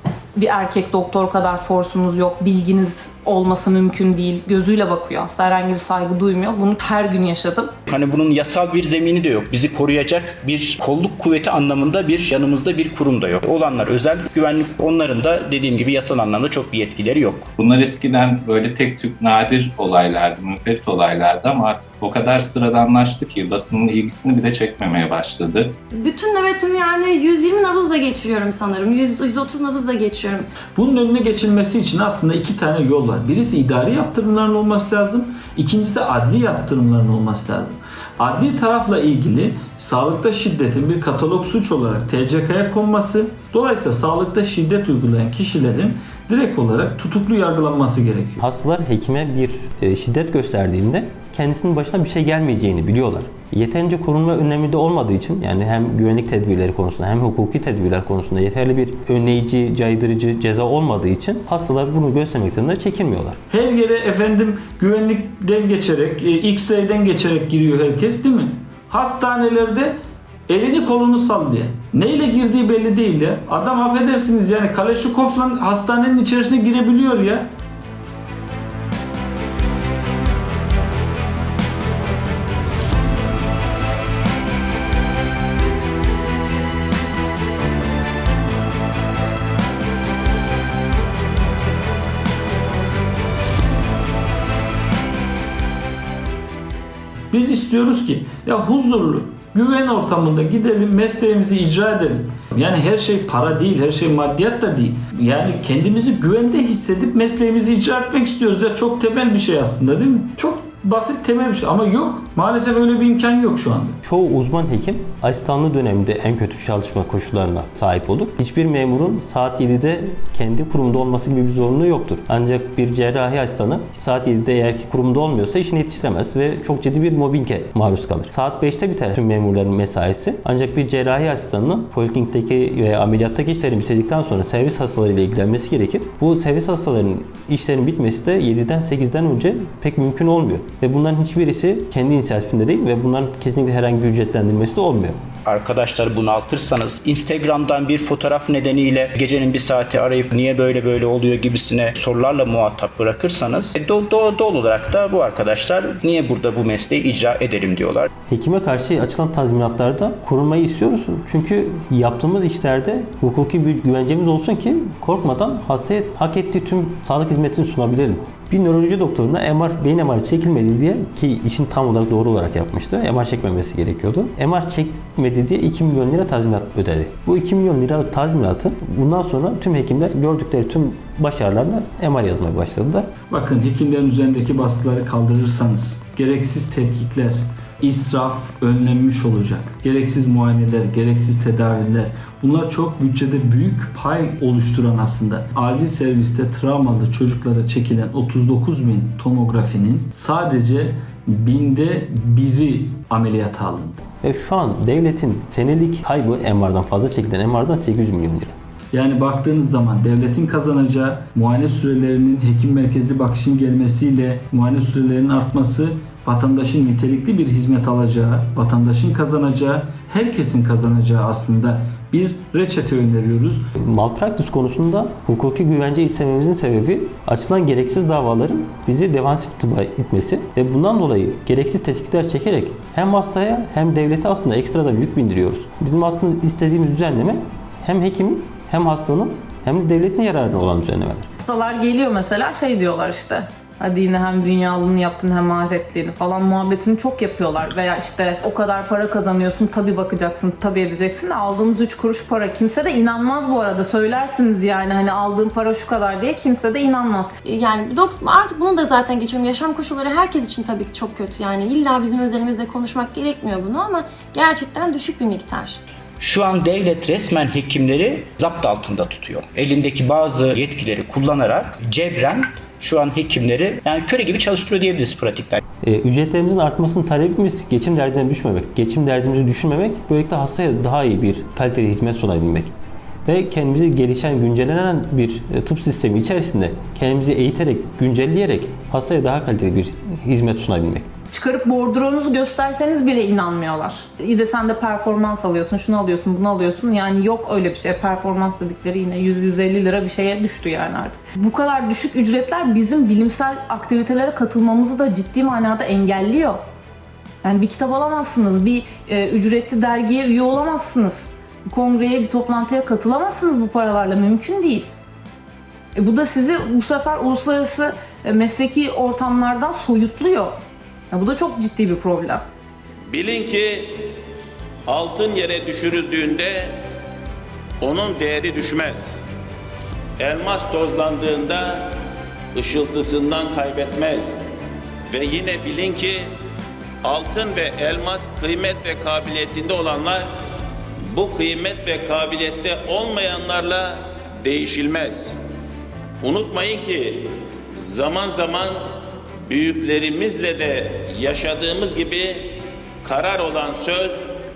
Bir erkek doktor kadar forsunuz yok, bilginiz olması mümkün değil. Gözüyle bakıyor. Hasta herhangi bir saygı duymuyor. Bunu her gün yaşadım. Hani bunun yasal bir zemini de yok. Bizi koruyacak bir kolluk kuvveti anlamında bir yanımızda bir kurum da yok. Olanlar özel güvenlik onların da dediğim gibi yasal anlamda çok bir yetkileri yok. Bunlar eskiden böyle tek tük nadir olaylardı, münferit olaylardı ama artık o kadar sıradanlaştı ki basının ilgisini bile çekmemeye başladı. Bütün nöbetimi yani 120 nabızla geçiriyorum sanırım. 100, 130 nabızla geçiyorum. Bunun önüne geçilmesi için aslında iki tane yol var. Birisi idari yaptırımların olması lazım. İkincisi adli yaptırımların olması lazım. Adli tarafla ilgili sağlıkta şiddetin bir katalog suç olarak TCK'ya konması, dolayısıyla sağlıkta şiddet uygulayan kişilerin direkt olarak tutuklu yargılanması gerekiyor. Hastalar hekime bir e, şiddet gösterdiğinde kendisinin başına bir şey gelmeyeceğini biliyorlar. Yeterince korunma önlemi de olmadığı için yani hem güvenlik tedbirleri konusunda hem hukuki tedbirler konusunda yeterli bir önleyici, caydırıcı ceza olmadığı için hastalar bunu göstermekten de çekinmiyorlar. Her yere efendim güvenlikten geçerek, e, X-ray'den geçerek giriyor herkes değil mi? Hastanelerde elini kolunu sallıyor. Neyle girdiği belli değil ya. Adam affedersiniz yani Kaleşikov'la hastanenin içerisine girebiliyor ya. Biz istiyoruz ki ya huzurlu, güven ortamında gidelim mesleğimizi icra edelim. Yani her şey para değil, her şey maddiyat da değil. Yani kendimizi güvende hissedip mesleğimizi icra etmek istiyoruz. Ya çok temel bir şey aslında değil mi? Çok basit temel bir şey ama yok. Maalesef öyle bir imkan yok şu anda. Çoğu uzman hekim asistanlığı döneminde en kötü çalışma koşullarına sahip olur. Hiçbir memurun saat 7'de kendi kurumda olması gibi bir zorunluluğu yoktur. Ancak bir cerrahi asistanı saat 7'de eğer ki kurumda olmuyorsa işini yetiştiremez ve çok ciddi bir mobbinge maruz kalır. Saat 5'te biter tüm memurların mesaisi. Ancak bir cerrahi asistanının poliklinikteki ve ameliyattaki işlerini bitirdikten sonra servis hastalarıyla ilgilenmesi gerekir. Bu servis hastalarının işlerinin bitmesi de 7'den 8'den önce pek mümkün olmuyor. Ve bunların hiçbirisi kendi inisiyatifinde değil ve bunların kesinlikle herhangi bir ücretlendirmesi de olmuyor. Arkadaşları bunaltırsanız Instagram'dan bir fotoğraf nedeniyle gecenin bir saati arayıp niye böyle böyle oluyor gibisine sorularla muhatap bırakırsanız e, do- do- doğal olarak da bu arkadaşlar niye burada bu mesleği icra edelim diyorlar. Hekime karşı açılan tazminatlarda korunmayı istiyoruz. Çünkü yaptığımız işlerde hukuki bir güvencemiz olsun ki korkmadan hastaya hak ettiği tüm sağlık hizmetini sunabilelim. Bir nöroloji doktoruna MR, beyin MR çekilmedi diye ki işin tam olarak doğru olarak yapmıştı. MR çekmemesi gerekiyordu. MR çekmedi diye 2 milyon lira tazminat ödedi. Bu 2 milyon liralık tazminatı bundan sonra tüm hekimler gördükleri tüm başarılarla MR yazmaya başladılar. Bakın hekimlerin üzerindeki baskıları kaldırırsanız gereksiz tetkikler, israf önlenmiş olacak. Gereksiz muayeneler, gereksiz tedaviler bunlar çok bütçede büyük pay oluşturan aslında. Acil serviste travmalı çocuklara çekilen 39 bin tomografinin sadece binde biri ameliyata alındı. Ve şu an devletin senelik kaybı MR'dan fazla çekilen MR'dan 800 milyon lira. Yani baktığınız zaman devletin kazanacağı muayene sürelerinin hekim merkezli bakışın gelmesiyle muayene sürelerinin artması vatandaşın nitelikli bir hizmet alacağı, vatandaşın kazanacağı, herkesin kazanacağı aslında bir reçete öneriyoruz. Malpraktis konusunda hukuki güvence istememizin sebebi açılan gereksiz davaların bizi devansif tıba itmesi ve bundan dolayı gereksiz tetkikler çekerek hem hastaya hem devlete aslında ekstradan yük bindiriyoruz. Bizim aslında istediğimiz düzenleme hem hekimin hem hastanın hem de devletin yararına olan düzenlemeler. Hastalar geliyor mesela şey diyorlar işte. Hadi yine hem dünyalığını yaptın hem ahiretliğini falan muhabbetini çok yapıyorlar. Veya işte o kadar para kazanıyorsun tabi bakacaksın tabi edeceksin de aldığımız 3 kuruş para. Kimse de inanmaz bu arada söylersiniz yani hani aldığın para şu kadar diye kimse de inanmaz. Yani dok- artık bunu da zaten geçiyorum. Yaşam koşulları herkes için tabii ki çok kötü. Yani illa bizim özelimizde konuşmak gerekmiyor bunu ama gerçekten düşük bir miktar. Şu an devlet resmen hekimleri zapt altında tutuyor. Elindeki bazı yetkileri kullanarak cebren şu an hekimleri yani köle gibi çalıştırıyor diyebiliriz pratikte. E, ücretlerimizin artmasının talebimiz geçim derdine düşmemek, geçim derdimizi düşünmemek, böylelikle hastaya daha iyi bir kaliteli hizmet sunabilmek. Ve kendimizi gelişen, güncellenen bir e, tıp sistemi içerisinde kendimizi eğiterek, güncelleyerek hastaya daha kaliteli bir hizmet sunabilmek. Çıkarıp bordronuzu gösterseniz bile inanmıyorlar. İyi de sen de performans alıyorsun, şunu alıyorsun, bunu alıyorsun. Yani yok öyle bir şey. Performans dedikleri yine 100-150 lira bir şeye düştü yani artık. Bu kadar düşük ücretler bizim bilimsel aktivitelere katılmamızı da ciddi manada engelliyor. Yani bir kitap alamazsınız, bir e, ücretli dergiye üye olamazsınız. Bir kongreye, bir toplantıya katılamazsınız bu paralarla. Mümkün değil. E, bu da sizi bu sefer uluslararası e, mesleki ortamlardan soyutluyor. Ya bu da çok ciddi bir problem. Bilin ki altın yere düşürüldüğünde onun değeri düşmez. Elmas tozlandığında ışıltısından kaybetmez. Ve yine bilin ki altın ve elmas kıymet ve kabiliyetinde olanlar bu kıymet ve kabiliyette olmayanlarla değişilmez. Unutmayın ki zaman zaman büyüklerimizle de yaşadığımız gibi karar olan söz